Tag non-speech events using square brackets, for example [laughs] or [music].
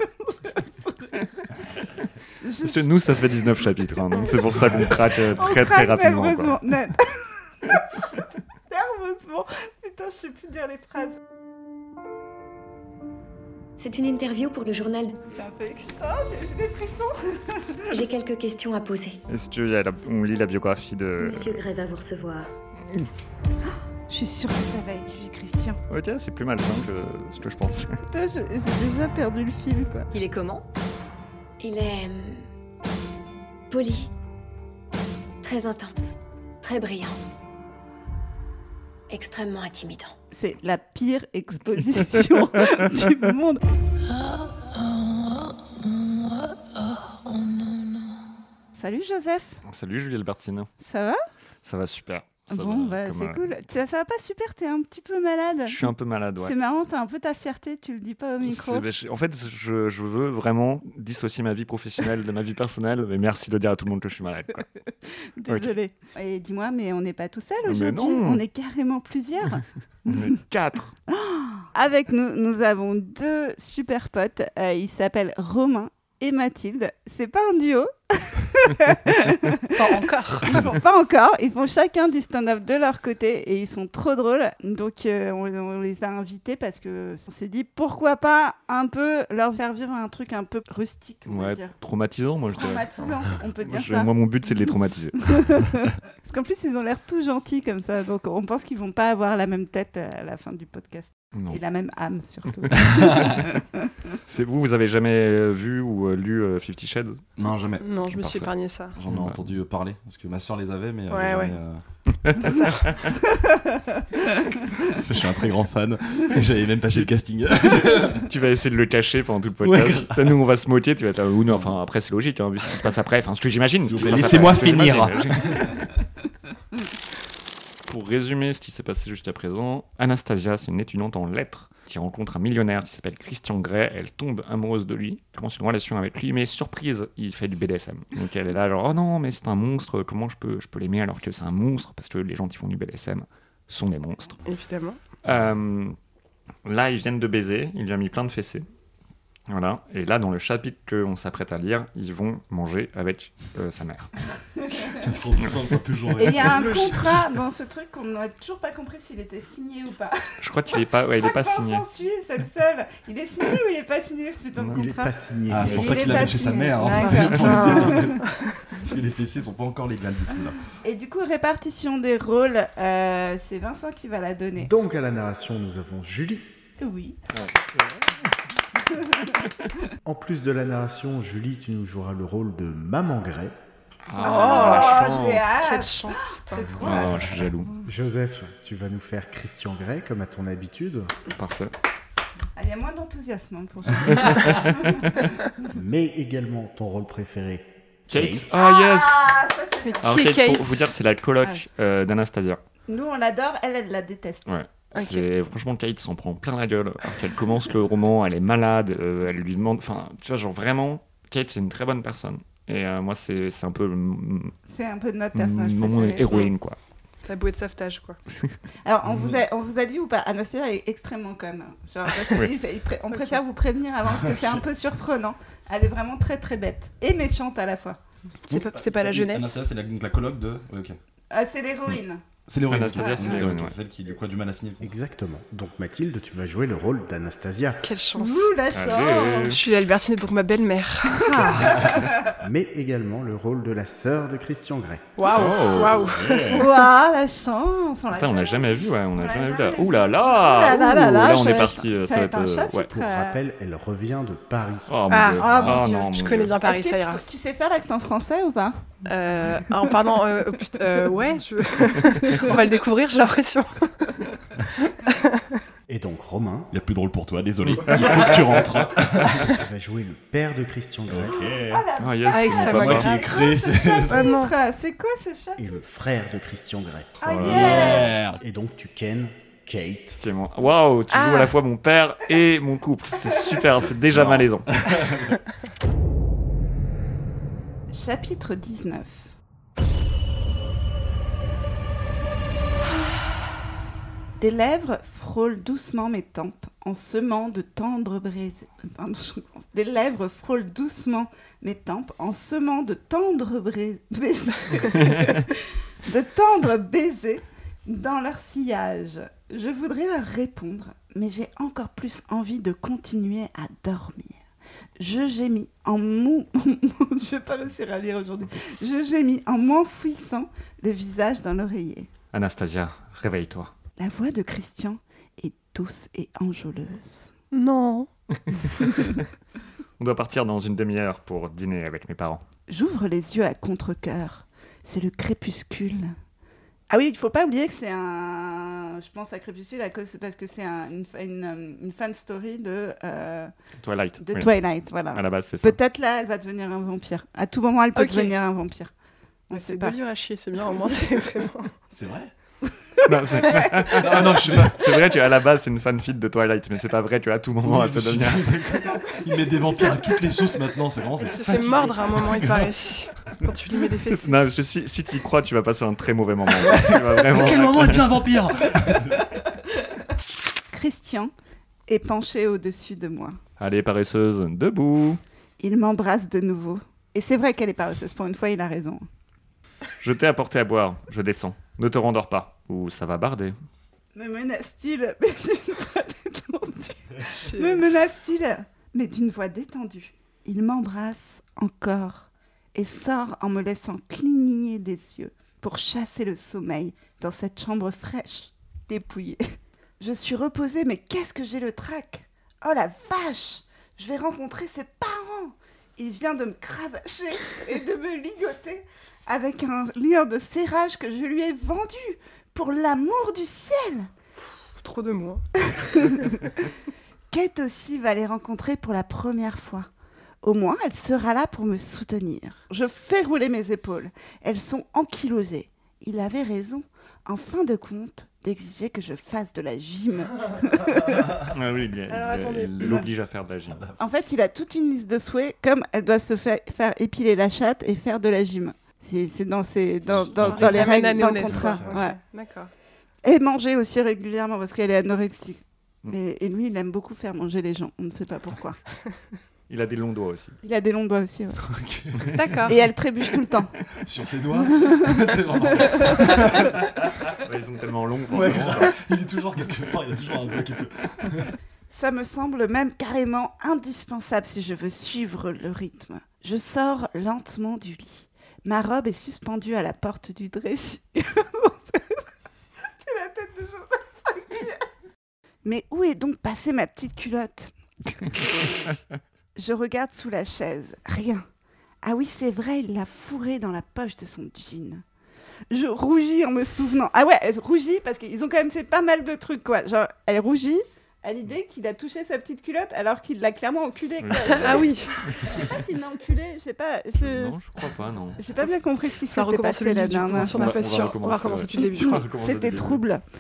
Parce que nous, ça fait 19 chapitres, hein, donc c'est pour ça qu'on craque euh, On très très craque rapidement. quoi. nerveusement. [laughs] Net. nerveusement. Putain, je sais plus dire les phrases. C'est une interview pour le journal. C'est un peu excitant, j'ai j'ai des frissons. J'ai quelques questions à poser. Est-ce que y a la- on lit la biographie de. Monsieur Gray va vous recevoir. Je suis sûre que ça va être lui, Christian. Ok, c'est plus malsain que ce que je pensais. Putain, je- j'ai déjà perdu le fil, quoi. Il est comment Il est. euh, poli. Très intense. Très brillant. Extrêmement intimidant. C'est la pire [laughs] exposition du monde. Salut Joseph, [laughs] Salut Julie Albertine, ça va ça va super. Ça Bon, va bah, comme, c'est euh, cool. Ça, ça va pas super, t'es un petit peu malade. Je suis un peu malade, ouais. C'est marrant, t'as un peu ta fierté, tu le dis pas au micro. C'est- bah, je- En fait, je, je veux vraiment dissocier ma vie professionnelle de ma vie personnelle, mais merci de dire à tout le monde que je suis malade. [laughs] quoi. Désolée. Et dis-moi, mais on n'est pas tout seul Mais aujourd'hui, non. on est carrément plusieurs. On est quatre. Avec nous, nous avons deux super potes. Euh, ils s'appellent Romain et Mathilde. C'est pas un duo, Pas encore. ils [laughs] font pas encore. Ils font chacun du stand-up de leur côté et ils sont trop drôles. Donc euh, on, on les a invités parce que on s'est dit pourquoi pas un peu leur faire vivre un truc un peu rustique, on va Ouais, dire. traumatisant, moi je dirais. Traumatisant, on [laughs] peut Moi, dire je- ça. moi, mon but, c'est de les traumatiser. Parce qu'en plus, ils ont l'air tout gentils comme ça. Donc, on pense qu'ils vont pas avoir la même tête à la fin du podcast. Non. Et la même âme, [laughs] surtout. C'est vous, vous avez jamais euh, vu ou euh, lu euh, Fifty Shades Non, jamais. Non, je me Parfait. suis épargné ça. J'en ai Ouais. entendu euh, parler parce que ma soeur les avait, mais euh, Ouais, jamais, ouais. euh, [laughs] [laughs] je suis un très grand fan. J'avais même passé le [laughs] casting. Tu vas essayer de le cacher pendant tout le podcast. Ouais, ça, nous, on va se moquer. Tu vas être là, ou non. Enfin, après, c'est logique, hein, vu ce qui se passe après. Enfin, ce que j'imagine. S'il ce vous qui plaît, se passe laissez-moi après, ce que finir. j'imagine. Pour résumer ce qui s'est passé jusqu'à présent, Anastasia, c'est une étudiante en lettres qui rencontre un millionnaire qui s'appelle Christian Grey. Elle tombe amoureuse de lui, commence une relation avec lui, mais surprise, il fait du BDSM. Donc elle est là, genre, oh non, mais c'est un monstre, comment je peux, je peux l'aimer alors que c'est un monstre Parce que les gens qui font du BDSM sont des monstres. Évidemment. Euh, là, ils viennent de baiser, il lui a mis plein de fessées. Voilà. Et là, dans le chapitre qu'on s'apprête à lire, ils vont manger avec euh, sa mère. Et il y a un contrat dans ce truc qu'on n'a toujours pas compris s'il était signé ou pas. Je crois qu'il est pas, ouais, il est [laughs] pas signé. Vincent Suisse, c'est le seul. Il est signé ou il est pas signé, ce putain de Il est contrat pas signé. Ah, c'est pour Il ça est qu'il l'a pas même chez sa signé. mère. [laughs] hein. D'accord. Juste pour le savoir. Parce que les fessiers sont pas encore légales du coup là. Et du coup, répartition des rôles, euh, c'est Vincent qui va la donner. Donc à la narration, nous avons Julie. Oui. En plus de la narration, Julie, tu nous joueras le rôle de Maman Gray. Ah, oh, la j'ai chance. Quelle hâte. chance, putain. J'ai trop Ah, hâte. je suis jaloux. Joseph, tu vas nous faire Christian Gray comme à ton habitude, Parfait. Ah, Il y a moins d'enthousiasme hein, pour ça. mais également ton rôle préféré. Kate. Ah, yes Ah, ça c'est Mais bien. Alors, qui est Kate, Kate pour vous dire, c'est la coloc euh, d'Anastasia. Nous, on l'adore, elle, elle la déteste. Ouais. Ok. C'est- Franchement, Kate s'en prend plein la gueule. Alors qu'elle commence le roman, elle est malade, euh, elle lui demande. Enfin, tu vois, genre vraiment, Kate, c'est une très bonne personne. Et euh, moi, c'est c'est un peu mm, C'est un peu notre personnage mon préféré. héroïne, quoi. La bouée de sauvetage, quoi. Alors, Mm. on vous, a, on vous a dit ou pas Anastasia est extrêmement conne. Genre, parce que Oui. il fait- il pré- on Ok. préfère vous prévenir avant parce que c'est un peu surprenant. Elle est vraiment très très bête et méchante à la fois. C'est pas, c'est pas la jeunesse. Anastasia, c'est la, donc la coloc de. ouais, ok. Euh, c'est l'héroïne. C'est l'héroïne. Anastasia, ok. c'est Ok, l'héroïne, ouais. Celle qui a du quoi du mal à signer. Exactement. Donc Mathilde, tu vas jouer le rôle d'Anastasia, Quelle chance. Nous, la Mm. Allez. chance Je suis Albertine, donc ma belle-mère. mais également le rôle de la sœur de Christian Gray. Oh. Waouh, waouh. Ouah, la chance On l'a Putain, on l'a jamais- jamais vu, Ah, ouais, on On l'a l'a jamais vu jamais là. vu. Ouh là Ouh là là là là Ouh, là, là, on ça est va parti, être- euh, ça va être. un euh, chapitre. ouais. Pour Euh. rappel, elle revient de Paris. Oh mon Ah, dieu. ah, mon Dieu, non, Je connais Dieu. bien Paris, Est-ce que ça ira. tu, tu sais faire l'accent français ou [laughs] pas Euh, en parlant. euh, oh, putain, euh, ouais, [laughs] je- [laughs] on va le découvrir, j'ai l'impression. Et donc Romain, Il y a plus de rôle pour toi, [laughs] désolé. Il faut que tu rentres. tu vas jouer le père de Christian Gray Ah, yes, Avec c'est sa pas voix mal. qui est créée, C'est c'est- quoi ce Vraiment. chapitre C'est quoi ce chapitre et le frère de Christian Gray. Ah, Oh yes Et donc tu ken Kate. Qui est mon- Waouh, tu joues à Ah. la fois mon père et mon couple. C'est super, c'est déjà Non. malaisant. Chapitre 19. Des lèvres frôlent doucement mes tempes en semant de tendres braises. Pardon, je recommence. Des lèvres frôlent doucement mes tempes en semant de tendres braises. de tendres baisers dans leur sillage. Je voudrais leur répondre, mais j'ai encore plus envie de continuer à dormir. Je gémis en mou... [laughs] je vais pas réussir à lire aujourd'hui. Je gémis en m'enfouissant le visage dans l'oreiller. Anastasia, réveille-toi. La voix de Christian est douce et enjôleuse. Non. On doit partir dans une demi-heure pour dîner avec mes parents. J'ouvre les yeux à contre-cœur. C'est le crépuscule. Ah oui, il faut pas oublier que c'est un. Je pense à Crépuscule à cause parce que c'est un- une, fa- une, euh, une fan story de, euh, Twilight. de oui. Twilight. Voilà. À la base, c'est ça. Peut-être là, elle va devenir un vampire. À tout moment, elle peut Ok. devenir un vampire. On Bah, sait C'est pas. deux livres à chier, c'est bien, au moins [laughs] c'est vraiment. C'est vrai Non, c'est... Ah non, je suis pas- c'est vrai, tu à la base, c'est une fanfic de Twilight, mais c'est pas vrai, tu as à tout moment à Oui, te je suis devenir. d'accord. [laughs] Il met des vampires à toutes les sauces maintenant, c'est vraiment. Elle c'est se fait fatigant. mordre à un moment, [laughs] il paraît. Quand tu lui mets des fesses. Non, parce que si, si tu y crois, tu vas passer un très mauvais moment. tu vas vraiment... À quel moment elle devient un vampire Christian est penché au-dessus de moi. Allez, paresseuse, debout. Il m'embrasse de nouveau. Et c'est vrai qu'elle est paresseuse. Pour une fois, il a raison. Je t'ai apporté à boire, je descends. Ne te rendors pas, ou ça va barder. Me menace-t-il [laughs] Mais d'une voix détendue. Je- Me menace-t-il Mais d'une voix détendue. Il m'embrasse encore et sort en me laissant cligner des yeux pour chasser le sommeil dans cette chambre fraîche, dépouillée. Je suis reposée, mais qu'est-ce que j'ai le trac Oh la vache Je vais rencontrer ses parents Il vient de me cravacher et de me ligoter avec un lien de serrage que je lui ai vendu pour l'amour du ciel Trop de mots. Kate aussi va les rencontrer pour la première fois. Au moins, elle sera là pour me soutenir. Je fais rouler mes épaules. Elles sont ankylosées. Il avait raison, en fin de compte, d'exiger que je fasse de la gym. Ah oui, il, Alors, il- attendez. Ah bah. il l'oblige à faire de la gym. En fait, il a toute une liste de souhaits, comme elle doit se fa- faire épiler la chatte et faire de la gym. C'est c'est dans, ses- dans, dans- Genre, dans il les ramène règles, l'année dans au le naissance, contrat. ok. ouais. D'accord. Et manger aussi régulièrement, parce qu'elle est anorexique. Mm. Et, et lui, il aime beaucoup faire manger les gens. On ne sait pas pourquoi. Il a des longs doigts [laughs] aussi. Il a des longs doigts aussi. ouais. D'accord. Et elle trébuche tout le temps. Sur ses doigts C'est vraiment- Ouais, Ils sont tellement longs. Ouais, [laughs] grave. Il est toujours quelque part, il y a toujours un doigt qui peut. Ça me semble même carrément indispensable si je veux suivre le rythme. Je sors lentement du lit. Ma robe est suspendue à la porte du [laughs] dressing. C'est la tête de Joseph. Mais où est donc passée ma petite culotte Je regarde sous la chaise. Rien. Ah oui, c'est vrai, il l'a fourrée dans la poche de son jean. Je rougis en me souvenant. Ah ouais, elle rougit parce qu'ils ont quand même fait pas mal de trucs, quoi. Genre, elle rougit à l'idée qu'il a touché sa petite culotte alors qu'il l'a clairement enculée. quoi. Ah oui, Je sais pas s'il l'a enculée, je sais pas. je- Non, je crois pas, non. J'ai pas bien compris ce qui ça s'était recommence passé le la livre. du coup, dernière. si On n'a On va- pas on va sûr. On recommencer, va recommer ouais. depuis le début, je crois. recommence au C'était début. trouble.